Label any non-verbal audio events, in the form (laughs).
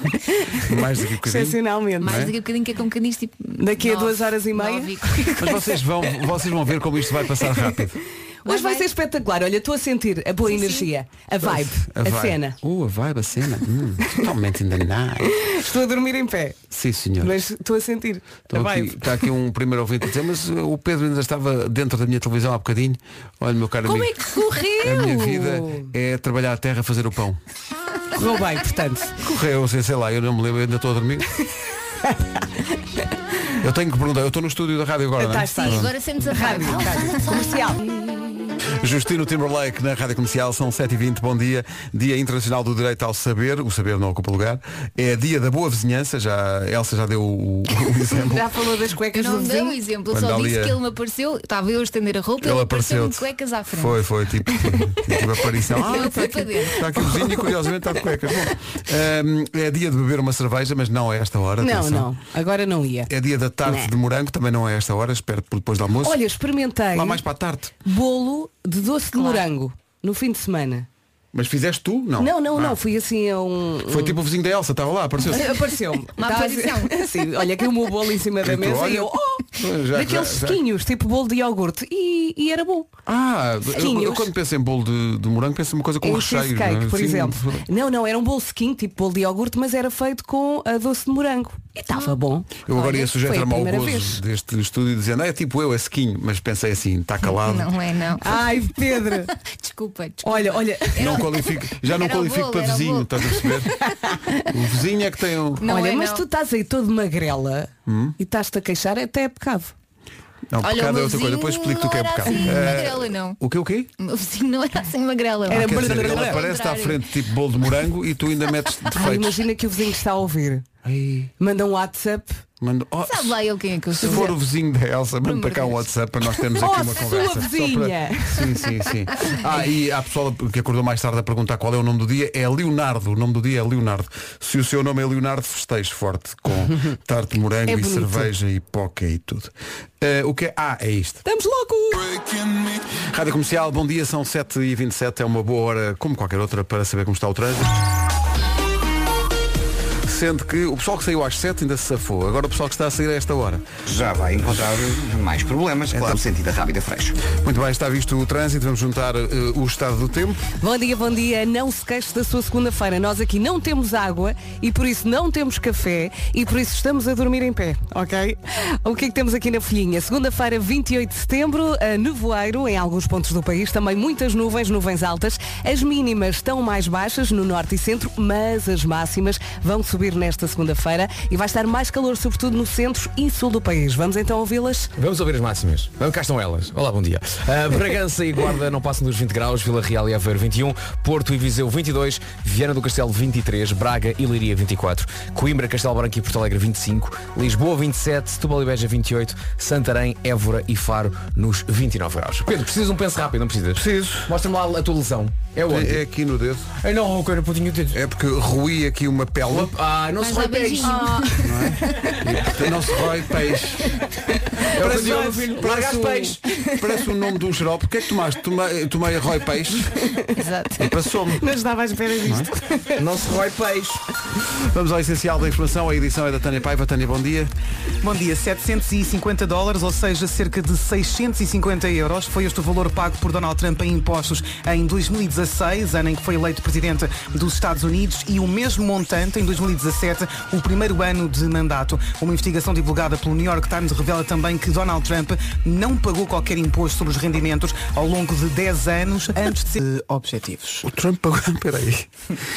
mais daqui a bocadinho. Excepcionalmente. Mais é? daqui a bocadinho que é com canis tipo. Daqui a duas horas e meia? nove (laughs) qualquer Mas vocês vão, vocês vão ver como isto vai passar rápido. Hoje vai vai. ser espetacular. Olha, estou a sentir a boa Sim, sim. energia, a vibe, a, vibe. cena. Uh, a vibe, a (laughs) cena. Hum, totalmente in the night. Estou a dormir em pé, Sim, senhor. mas estou a sentir a Estou aqui- vibe. Está aqui um primeiro ouvinte a dizer, mas uh, o Pedro ainda estava dentro da minha televisão há bocadinho. Olha, meu caro Como é amigo, que correu? a minha vida é trabalhar a terra, fazer o pão. Correu bem, portanto. Correu, sei, sei lá, eu não me lembro, eu ainda estou a (laughs) dormir. Eu tenho que perguntar, eu estou no estúdio da rádio agora, não é? Estás, estás. Sim, agora sentes a raiva. Comercial. Justino Timberlake na Rádio Comercial, são 7h20, bom dia. Dia Internacional do Direito ao Saber, o saber não ocupa lugar. É dia da boa vizinhança, já a Elsa já deu o, o exemplo. (laughs) Já falou das Eu cuecas do não dei um vizinho? exemplo, eu Quando só ali disse é- que ele me apareceu, estava eu a estender a roupa, ele, apareceu de cuecas à frente. Foi, foi, (laughs) tipo, tipo, tipo aparição. Ele Ah, foi para dentro. Está aqui o vizinho e curiosamente está de cuecas. Bom, hum, é dia de beber uma cerveja, mas não é esta hora. Não, atenção. não. Agora não ia. É dia da tarde de morango, também não é esta hora, espero por depois do almoço. Olha, experimentei Lá mais para a tarde. bolo de doce de Claro. morango no fim de semana. Mas fizeste tu? Não. Não, não, Ah, não. Fui assim a um. Foi (laughs) tipo o vizinho da Elsa, estava lá, apareceu Apareceu-me. (laughs) Uma Tá a- aparição. (laughs) Sim, olha, caiu o meu um bolo em cima da (laughs) E tu, mesa olha, e eu. Oh! (laughs) já- daqueles já- já- suquinhos, tipo bolo de iogurte. E, e era bom. Ah, eu, eu Quinhos. quando penso em bolo de, de morango, penso em uma coisa com Um recheio. é? cheesecake, por exemplo. (laughs) Não, não, era um bolo sequinho, tipo bolo de iogurte, mas era feito com a doce de morango. E estava bom. Eu agora Olha, ia foi a sujeitar-me ao primeira gozo vez. deste estúdio dizendo, ah, é tipo eu, é sequinho, mas pensei assim, está calado. Não é não. Ai, Pedro. (laughs) Desculpa, desculpa. Olha, olha. Não qualifico, já não era o qualifico um bolo, para era o vizinho, bolo. estás a (laughs) perceber? o vizinho é que tem um. Hum? Não olha, é, mas não. tu estás aí todo magrela e estás-te a queixar, até é pecado. Não, Olha, o pecado é meu outra coisa, vizinho depois explico-te o que é não era pecado. assim, Eh, magrela, não. O que o quê? O meu vizinho não era assim magrela. Era Ah, quer dizer, verdadeiro. ele Ao aparece à contrário. frente tipo bolo de morango e tu ainda metes Ai, defeitos. imagina que o vizinho está a ouvir. Ai, Manda um WhatsApp. manda- oh, Sabe lá ele quem é que eu Se sou. for o vizinho da Elsa, manda para amor cá de um Deus. WhatsApp para nós termos Oh, aqui uma sua conversa. Só vizinha. para- Sim, sim, sim. Ah, e há pessoal que acordou mais tarde a perguntar qual é o nome do dia. É Leonardo. O nome do dia é Leonardo. Se o seu nome é Leonardo, festeje forte (laughs) com tarte de morango É e bonito. cerveja e poca e tudo. Eh, o que é? Ah, é isto. Estamos logo! Rádio Comercial, bom dia, são 7h27, é uma boa hora, como qualquer outra, para saber como está o trânsito. Sendo que o pessoal que saiu às 7 ainda se safou, agora o pessoal que está a sair a esta hora. Já vai encontrar mais problemas, Então- claro, sentido rápida freixo. Muito bem, está visto o trânsito, vamos juntar eh, o estado do tempo. Bom dia, bom dia. Não se queixe da sua segunda-feira. Nós aqui não temos água e por isso não temos café e por isso estamos a dormir em pé, ok? O que é que temos aqui na folhinha? Segunda-feira, 28 de setembro, a nevoeiro em alguns pontos do país, também muitas nuvens, nuvens altas. As mínimas estão mais baixas no norte e centro, mas as máximas vão subir nesta segunda-feira e vai estar mais calor, sobretudo no centro e sul do país. Vamos então ouvi-las? Vamos ouvir as máximas. Vamos, cá estão elas. Olá, bom dia. (laughs) Ah, Bragança e Guarda não passam dos 20 graus, Vila Real e Aveiro 21, Porto e Viseu 22, Viana do Castelo 23, Braga e Leiria 24, Coimbra, Castelo Branco e Porto Alegre 25, Lisboa 27, Setúbal e Beja 28, Santarém, Évora e Faro nos 29 graus. Pedro, precisas de um penso rápido, não precisas? Preciso. Mostra-me lá a tua lesão. É onde? É, é aqui no dedo. Ai, não, eu quero um pontinho de dedo. É porque ruí aqui uma pele, Ah, não se Mas há é? (laughs) vai peixe. beijinho. não se rói peixe. É o Parece- que eu digo ao meu filho, larga as parece, peixes. um, parece o nome de um xarope. O que é que tomaste? Tomei, tomei arroio peixe Exato. e passou-me. é? Não estava à espera disto. Não se rói peixe. Vamos ao essencial da informação. A edição é da Tânia Paiva. Tânia, bom dia. Bom dia, 750 dólares, ou seja, cerca de 650 euros, foi este o valor pago por Donald Trump em impostos em 2016, ano em que foi eleito presidente dos Estados Unidos, e o mesmo montante em 2017, o primeiro ano de mandato. Uma investigação divulgada pelo New York Times revela também que Donald Trump não pagou qualquer imposto sobre os rendimentos ao longo de 10 anos antes de ser de objetivos. O Trump pagou, (laughs) peraí.